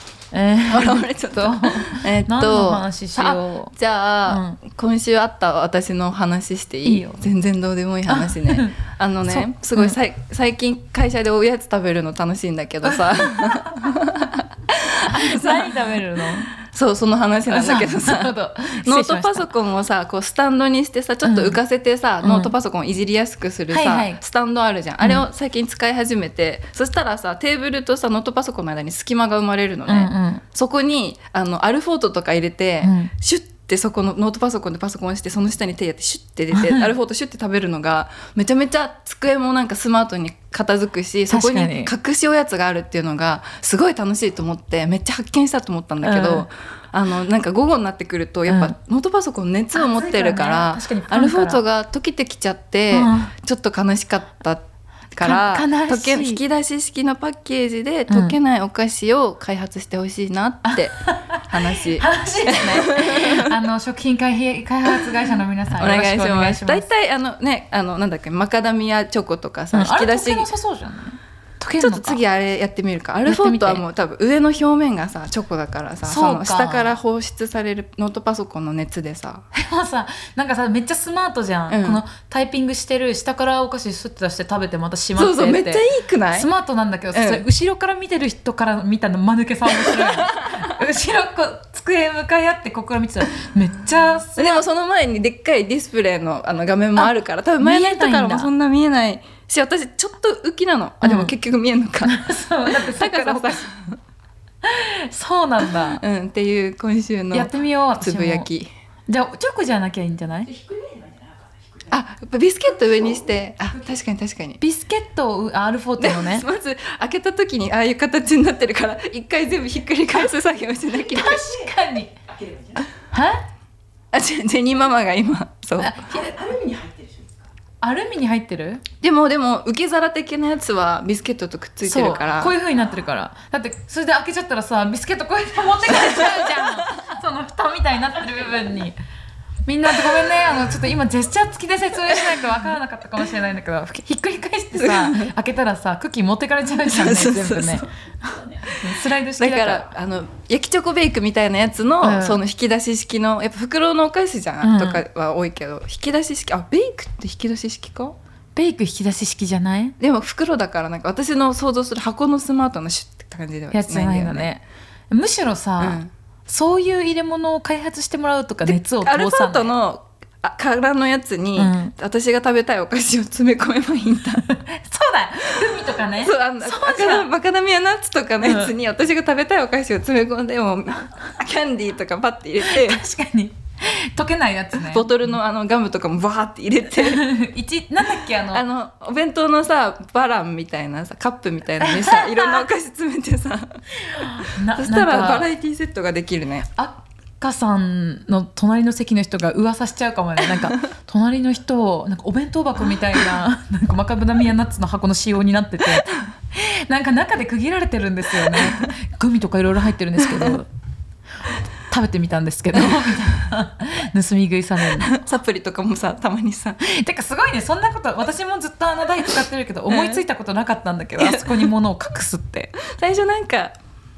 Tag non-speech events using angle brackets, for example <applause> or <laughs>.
<laughs> えあーっ現れちゃっとた、えっと何の話しよあじゃあ、今週あった私の話していいいいよ全然どうでもいい話ね <laughs> あのねそうすごいさい、最近会社でおやつ食べるの楽しいんだけど <laughs> さう。何食べるのそうその話なんだけど <laughs> なるさほどノートパン。ソコンをさこうスタンドにしてさちょっと浮かせてさ、うんノートパソコンいじりやすくするさ、はいはいスタンドあるじゃんあれを最近使い始めて、そしたらさテーブルとさノートパソコンの間に隙間が生まれるのうね、んうん。そこにあのアルフォートとか入れて、うんシュッてそこのノートパソコンでパソコンしてその下に手やってシュッて出てアルフォートシュッて食べるのがめちゃめちゃ机もなんかスマートに片付くしそこに確かに隠しおやつがあるっていうのがすごい楽しいと思ってめっちゃ発見したと思ったんだけど、うんあのなんか午後になってくるとやっぱノートパソコン熱を持ってるから,、熱いからね確かアにルフォートが溶けてきちゃって、うんちょっと悲しかった。からか悲しい溶け引き出し式のパッケージで溶けないお菓子を開発してほしいなって <laughs> 話話ですね。あの、食品開閉開発会社の皆さおん、よろ願しいくしお願いましす。ま大す。体あのねあのなんだっけマカダミアチョコとかうさんあ引きれ出し溶けなさそうじゃない溶けちるょのっかと次あれやってみるかアてルみフてォートはもう多分上の表面がさチョコだからさそうかの下から放出されるノートパソコンの熱でさでもさ <laughs> なんかさめっちゃスマートじゃん、うんこのタイピングしてる下からお菓子スッと出して食べてまたしまってそうってそうめっちゃいいくないスマートなんだけど、うんそれ後ろから見てる人から見たの間抜けさん面白 <laughs> いね後ろこう机向かい合ってここから見てたらめっちゃすでもその前にでっかいディスプレイのあの画面もあるから多分前の人か見えならいんだもそんな見えないし私ちょっと浮きなのあでうもん結局見えんのかそう <laughs> だってさだからさそうなんだうんっていう今週のやってみよう私つもぶやきじゃあチョコじゃなきゃいいんじゃないあやっぱビスケット上にしてあ確かに確かにビスケットをあアルフォートの <laughs> ねまず開けた時にああいう形になってるから一回全部ひっくり返す作業しなきゃ確かには <laughs> あジェジェニーママが今そうアルミに入ってるでもでも受け皿的なやつはビスケットとくっついてるからそうこういう風になってるからだってそれで開けちゃったらさビスケットこうやって持って帰っちゃうじ <laughs> ゃんその蓋みたいになってる部分にみんなごめんねあのちょっと今ジェスチャー付きで説明しないと分からなかったかもしれないんだけどひひっくり返して <laughs> さ開けたらさクッキー持ってかれちゃうじゃんねそうそう全そう部 <laughs> ねスライド式だだかかららあの焼きチョコベイクみたいなやつの、うんその引き出し式のやっぱ袋のお菓子じゃん、うんとかは多いけど引き出し式あベイクって引き出し式かベイク引き出し式じゃないでも袋だからなんか私の想像する箱のスマートなシュッって感じではないやんつだじゃよなねいのねむしろうさ、んそういう入れ物を開発してもらうとかで熱を通アルフさァーなトいのあ殻のやつに、うん私が食べたいお菓子を詰め込めばいいんだそうだグミとかねそうあのそうじゃんマカダミアナッツとかのやつに、私が食べたいお菓子を詰め込んでもうキャンディーとかパッて入れて確かに溶けないや <laughs> つねボトルのあのガムとかもバーって入れて一なんだっけあのあのお弁当のさバランみたいなさカップみたいなのにさいろんなお菓子詰めてさ <laughs> なそしたなんらかバラエティセットができるねあ香さんの隣の席の人が噂しちゃうかも <laughs> ねなんか隣の人をなんかお弁当箱みたいななんかマカブダミアナッツの箱の仕様になっててなんか中で区切られてるんですよねグミとかいろいろ入ってるんですけど食べてみたんで <laughs> すけどみたいな盗み食いされるサプリとかもさたまにさ <laughs> てかすごいねそんなこと私もずっとあの台使ってるけど思いついたことなかったんだけどあそこに物を隠 <laughs> すって最初なんか